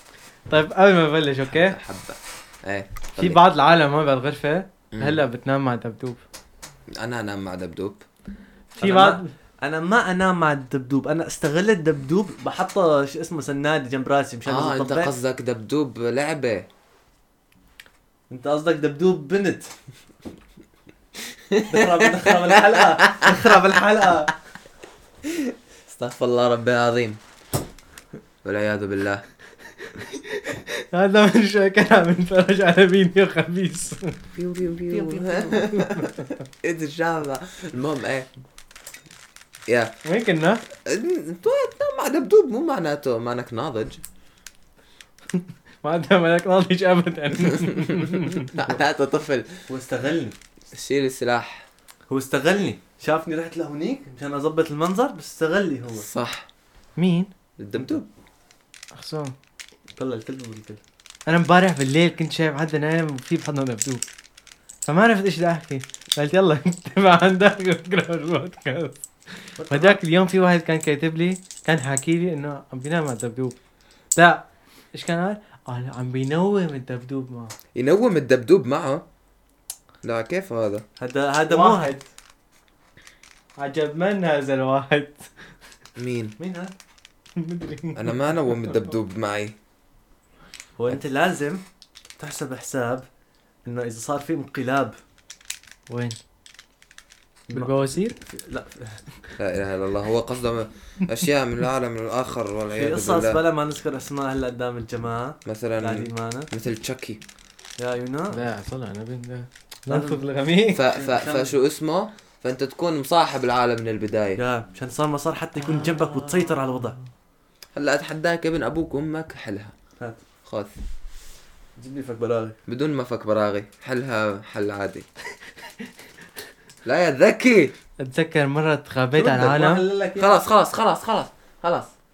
طيب قبل ما نبلش أوكي حبة ايه في خليك. بعض العالم هون بالغرفة مم. هلا بتنام مع دبدوب انا انام مع دبدوب في بعض انا ما انام مع الدبدوب انا استغل الدبدوب بحطه شو اسمه سنادي جنب راسي مشان اه إذا انت طبيت. قصدك دبدوب لعبة انت قصدك دبدوب بنت تخرب تخرب الحلقه تخرب الحلقه استغفر الله ربي العظيم والعياذ بالله هذا من شوي كان عم نتفرج على فيديو خبيث بيو بيو بيو ايه الجامعة المهم ايه يا وين كنا؟ انت تنام مع دبدوب مو معناته ما انك ناضج ما أنت ملك ناضج أبدا معناته طفل هو استغلني شيل السلاح هو استغلني شافني رحت لهونيك مشان اظبط المنظر بس استغلني هو صح مين؟ الدبدوب أخصام طلع الكلب والكلب انا امبارح بالليل كنت شايف حدا نايم وفي بحضنه دبدوب فما عرفت ايش بدي احكي قلت يلا تبع عندك بكره البودكاست فذاك اليوم في واحد كان كاتب لي كان حاكي لي انه عم بينام مع الدبدوب لا ايش كان قال؟ قال عم بينوم الدبدوب معه ينوم الدبدوب معه لا كيف هذا؟ هذا هذا مو هاد. واحد عجب من هذا الواحد مين؟ مين هذا؟ مدري انا ما نوم الدبدوب معي هو انت لازم تحسب حساب انه اذا صار في انقلاب وين؟ بالبواسير؟ لا لا اله الا الله هو قصده اشياء من العالم الاخر في والعياذ قصص بالله بلا ما نذكر اسماء هلا قدام الجماعه مثلا قاعدين معنا مثل تشكي يا يونا لا طلع انا بين ننفذ الغميق ف... ف... فشو اسمه فانت تكون مصاحب العالم من البدايه يا مشان صار ما صار حتى يكون جنبك وتسيطر على الوضع هلا اتحداك ابن ابوك وامك حلها هات. خذ جيب لي فك بلاغي بدون ما فك براغي حلها حل عادي لا يا ذكي اتذكر مرة تغابيت على العالم خلاص خلاص خلاص خلاص خلاص